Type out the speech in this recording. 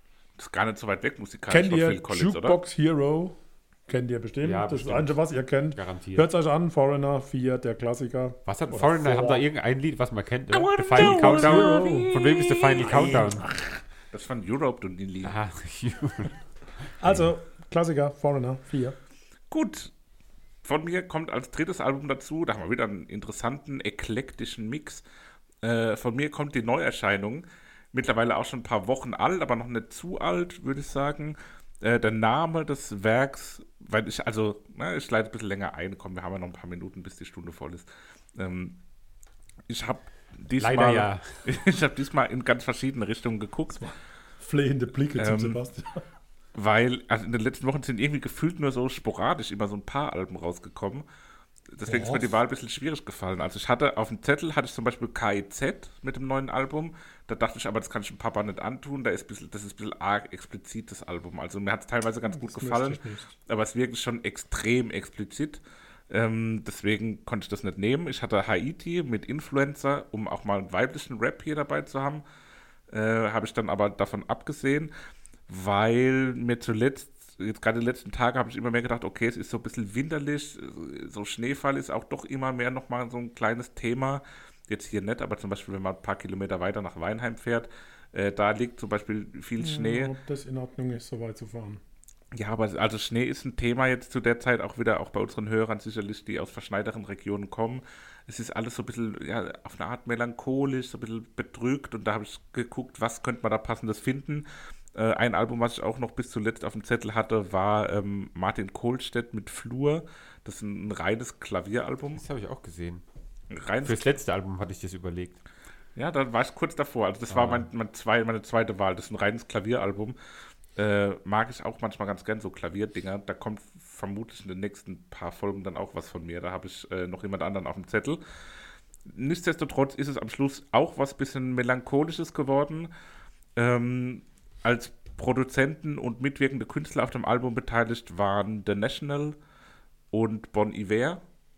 Das ist gar nicht so weit weg musikalisch Kennt von ihr Phil Collins, oder? Jukebox Hero? Kennt ihr bestimmt. Ja, das ist bestimmt. das Einzige, was ihr kennt. Garantiert. Hört euch an, Foreigner 4, der Klassiker. Was hat Oder Foreigner? Haben Four. da irgendein Lied, was man kennt? Oder? The Final Countdown. Von wem ist der Final Countdown? Das von Europe und die Aha. Also, Klassiker, Foreigner 4. Gut. Von mir kommt als drittes Album dazu, da haben wir wieder einen interessanten, eklektischen Mix. Äh, von mir kommt die Neuerscheinung, mittlerweile auch schon ein paar Wochen alt, aber noch nicht zu alt, würde ich sagen. Äh, der Name des Werks, weil ich, also, na, ich leite ein bisschen länger ein, komm, wir haben ja noch ein paar Minuten, bis die Stunde voll ist. Ähm, ich habe diesmal, Leider ja. ich habe diesmal in ganz verschiedene Richtungen geguckt. Flehende Blicke zum Ähm, Sebastian. Weil also in den letzten Wochen sind irgendwie gefühlt nur so sporadisch immer so ein paar Alben rausgekommen. Deswegen ist mir die Wahl ein bisschen schwierig gefallen. Also ich hatte auf dem Zettel hatte ich zum Beispiel KIZ mit dem neuen Album. Da dachte ich, aber das kann ich dem Papa nicht antun. Da ist ein bisschen, das ist ein bisschen arg explizit, das Album. Also mir hat es teilweise ganz gut Das gefallen, ich nicht. aber es ist wirklich schon extrem explizit. Ähm, deswegen konnte ich das nicht nehmen. Ich hatte Haiti mit Influencer, um auch mal einen weiblichen Rap hier dabei zu haben. Äh, Habe ich dann aber davon abgesehen, weil mir zuletzt, jetzt gerade die letzten Tage, habe ich immer mehr gedacht, okay, es ist so ein bisschen winterlich, so Schneefall ist auch doch immer mehr nochmal so ein kleines Thema. Jetzt hier nicht, aber zum Beispiel, wenn man ein paar Kilometer weiter nach Weinheim fährt, äh, da liegt zum Beispiel viel Schnee. Ob das in Ordnung ist, so weit zu fahren. Ja, aber also Schnee ist ein Thema jetzt zu der Zeit auch wieder, auch bei unseren Hörern sicherlich, die aus verschneiteren Regionen kommen. Es ist alles so ein bisschen, ja, auf eine Art melancholisch, so ein bisschen bedrückt und da habe ich geguckt, was könnte man da passendes finden. Äh, ein Album, was ich auch noch bis zuletzt auf dem Zettel hatte, war ähm, Martin Kohlstedt mit Flur. Das ist ein, reines Klavieralbum. Das habe ich auch gesehen. Ein reines Fürs letzte Album hatte ich das überlegt. Ja, da war ich kurz davor. Also das war mein, mein zwei, meine zweite Wahl. Das ist ein reines Klavieralbum. Äh, mag ich auch manchmal ganz gern so Klavierdinger. Da kommt vermutlich in den nächsten paar Folgen dann auch was von mir. Da habe ich äh, noch jemand anderen auf dem Zettel. Nichtsdestotrotz ist es am Schluss auch was bisschen melancholisches geworden. Ähm, als Produzenten und mitwirkende Künstler auf dem Album beteiligt waren The National und Bon Iver.